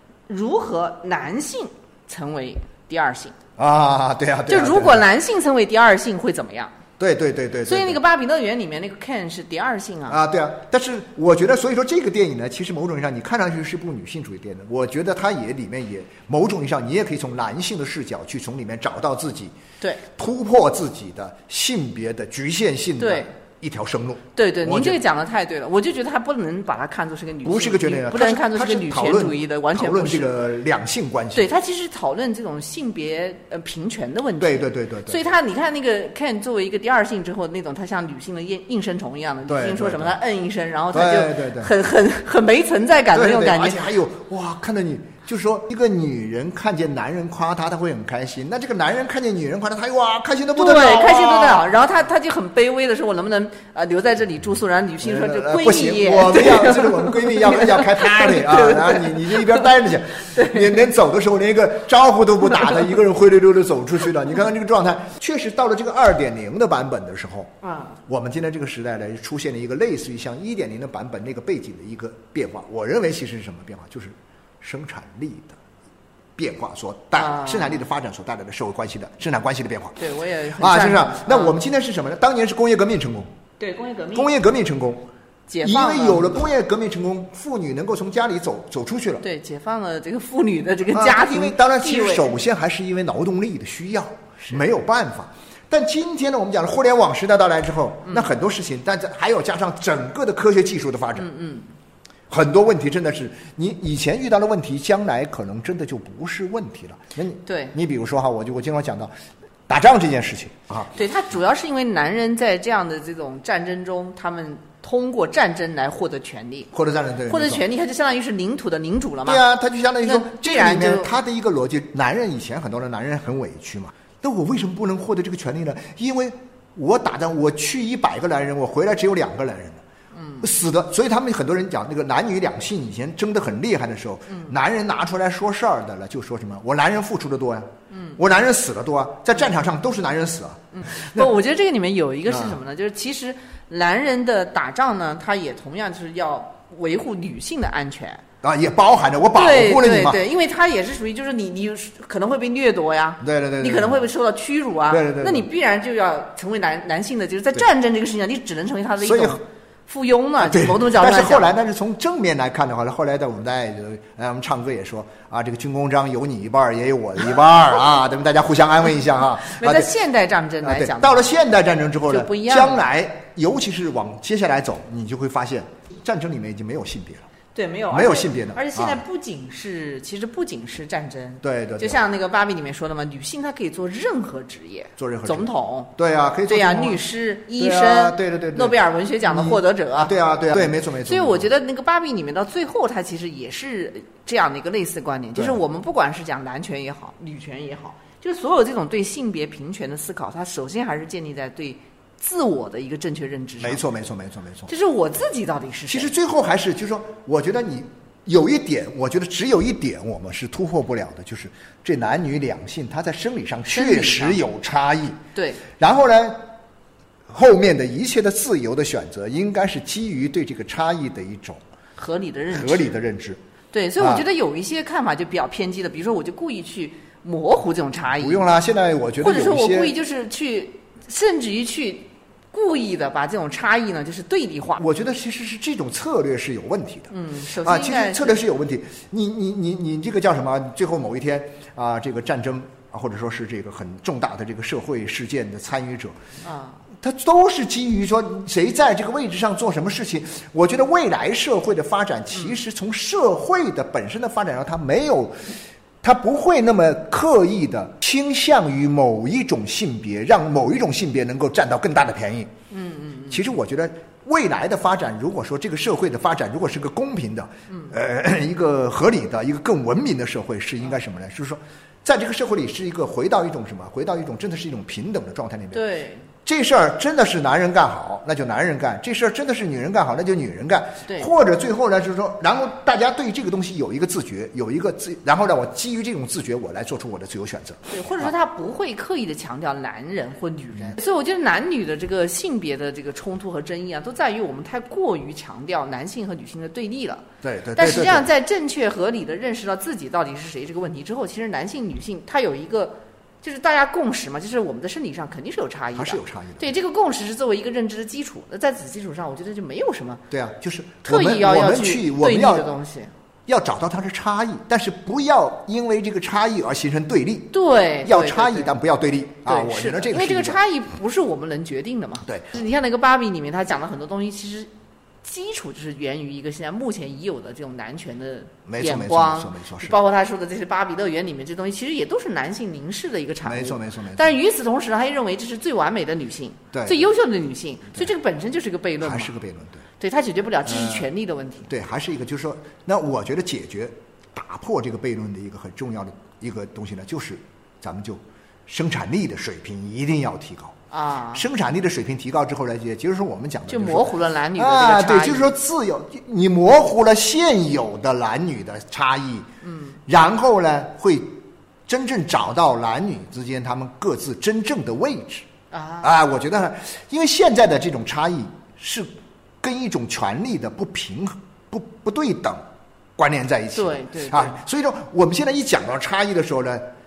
如何男性成为第二性，啊，对啊，对就啊如果对啊男性成为第二性会怎么样？对对对对，对所以那对个《芭比乐园》里面那个 Ken 是第二性啊，啊，对啊，但是我觉得，所以说这个电影呢，其实某种意义上你看上去是部女性主义电影，我觉得它也里面也某种意义上你也可以从男性的视角去从里面找到自己对突破自己的性别的局限性的对一条生路。对对，我您觉这得个讲的太对了，我就觉得他不能把它看作是个女性，不是个绝对女的，不它能是看作它个是女讨权论主义的，完全讨不论这是。个两性关系。对他其实讨论这种性别呃平权的问题，对对对对对所以他，你看那个 Ken 作为一个第二性之后，那种他像女性的应应声虫一样的，对女性说什么对他嗯摁一声，然后他就对对对很很很没存在感的对那种对感而觉且。还有哇，看到你就是说，一个女人看见男人夸她，她会很开心；那这个男人看见女人夸她，他哇，开心的不得了、啊，开心都得了。然后他他就很卑微的说：“我能不能呃留在这里住宿？”然后女性说：“这呃闺不蜜行，夜。”我 们对要就是我们闺蜜要要开 party 啊，然后你你就一边待着去，你连走的时候连一个招呼都不打的，一个人灰溜溜的走出去了。你看看这个状态，确实到了这个二点零的版本的时候，啊，我们今天这个时代呢，出现了一个类似于像一点零的版本那个背景的一个变化。我认为其实是什么变化？就是生产力的变化所带来、啊生产力的发展所带来的社会关系的生产关系的变化对我也很啊，赞先生同。那嗯我们今天是什么呢？当年是工业革命成功，对工业革命工业革命成功，解因放为有了工业革命成功，妇女能够从家里走走出去了。对解放了这个妇女的这个啊家因庭地为位，当然，其实首先还是因为劳动力的需要，没有办法。但今天呢，我们讲互联网时代到来之后，嗯那很多事情，但这还有加上整个的科学技术的发展，嗯嗯，很多问题真的是你以前遇到的问题，将来可能真的就不是问题了。那你对你比如说哈，我就我经常讲到打仗这件事情啊，对他主要是因为男人在这样的这种战争中，他们通过战争来获得权利，或者战争对获得没错权利，他就相当于是领土的领主了嘛。对啊，他就相当于说那，这必个然里面就他的一个逻辑，男人以前很多的男人很委屈嘛，那我为什么不能获得这个权利呢？因为我打仗，我去一百个男人，我回来只有两个男人呢。嗯，死的。所以他们很多人讲那个男女两性以前争得很厉害的时候，嗯男人拿出来说事儿的了，就说什么我男人付出的多呀，嗯，我男人死的多啊，在战场上都是男人死啊，不，我觉得这个里面有一个是啊什么呢？就是其实男人的打仗呢，他也同样就是要维护女性的安全。啊，也包含着我保护了你嘛，对对对，因为他也是属于就是你你可能会被掠夺呀，对对对对你可能会被受到屈辱啊，对对对对那你必然就要成为男男性的，就是在对战争这个事情上，你只能成为他的一所以种附庸了，就啊对，某种角度但来是后讲。来，但是从正面来看的话，后来在我们在呃，我们唱歌也说啊，这个军功章有你一半儿，也有我的一半儿啊，咱们大家互相安慰一下啊。 没啊在对现代战争啊来对讲，，到了现代战争之后呢就不一，样了将来尤其是往接下来走，你就会发现战争里面已经没有性别了。对没有没有而且性别的而且现在啊不仅是，其实不仅是战争，对对，对就像那个芭比里面说的嘛，女性她可以做任何职业，做任何职业总统，对啊，可以做对呀、这种律师、医对生，啊对对对对诺贝尔文学奖的获得者，啊，对啊对啊，对，没错没错。所以我觉得得那个《芭比》里面到最后，它其实也是这样的一个类似的观点，就是对我们不管是讲男权也好，女权也好，就是所有这种对性别平权的思考，它首先还是建立在对自我的一个正确认知上。没，错没错没错没错。就是我自己到底是其谁。实最后还是就是说，我觉得你有一点，我觉得只有一点我们是突破不了的，就是这男女两性它在生理上生理确上实有差异。对然后呢，后面的一切的自由的选择，应该是基于对这个差异的一种合理的认知，合理的认知，对，所以我啊觉得有一些看法就比较偏激的，比如说我就故意去模糊这种差异，不用啦。现在我觉得或者说有我一故意些。就是去，甚至于去故意的把这种差异呢就是对立化。我觉得其实是这种策略是有问题的，嗯，首啊，先应其该实策略是有问题。你你你你这个叫什么？最后某一天啊，这个战争啊，或者说是这个很重大的这个社会事件的参与者，啊，它都是基于说谁在这个位置上做什么事情。我觉得未来社会的发展，其实从社会的本身的发展上，它没有，它不会那么刻意的倾向于某一种性别，让某一种性别能够占到更大的便宜。嗯嗯。其实我觉得。未来的发展，如果说这个社会的发展如果是个公平的，呃， 一个合理的、一个更文明的社会，是应该什么呢？就是说，在这个社会里是一个回到一种什么？回到一种真的是一种平等的状态里面。对。这事儿真的是男人干好，那就男人干；这事儿真的是女人干好，那就女人干。对或者最后呢，就是说，然后大家对这个东西有一个自觉，有一个自，然后呢，我基于这种自觉，我来做出我的自由选择。对，或者说他不会刻意的强调男人或女人，所以我觉得男女的这个性别的这个冲突和争议啊，都在于我们太过于强调男性和女性的对立了。对呃对但实际上，在正确合理的认识到自己到底是谁这个问题之后，其实男性女性他有一个，就是大家共识嘛，就是我们的生理上肯定是有差异的，还是有差异的。对这个共识是作为一个认知的基础。那在此基础上，我觉得就没有什么对啊，就是我特们意要我要们去我对们立要的东西。要找到它的差异，但是不要因为这个差异而形成对立。对，要对差对异，对但不要对立啊！对，我是觉的得这个因为是这个一个差异不是我们能决定的嘛。对就是你像那个芭比里面，他讲了很多东西，其实基础就是源于一个现在目前已有的这种男权的没错眼没错光没错，没错是包括他说的这些芭比乐园里面这东西，其实也都是男性凝视的一个产物。没错没错没错，但是与此同时呢，他又认为这是最完美的女性，对最优秀的女性，所以这个本身就是一个悖论嘛还。是个悖论对。对，他解决不了，这是嗯权利的问题。对，还是一个就是说，那我觉得解决打破这个悖论的一个很重要的一个东西呢，就是咱们就生产力的水平一定要提高。啊，生产力的水平提高之后呢，也就是说我们讲的就是模说糊了男女的这啊，个差异。对，就是说自由，你模糊了现有的男女的差异，嗯，然后呢，会真正找到男女之间他们各自真正的位置。啊，啊，我觉得，因为现在的这种差异是跟一种权力的不平衡、不不对等关联在一起的。对对对啊，所以说我们现在一讲到差异的时候呢，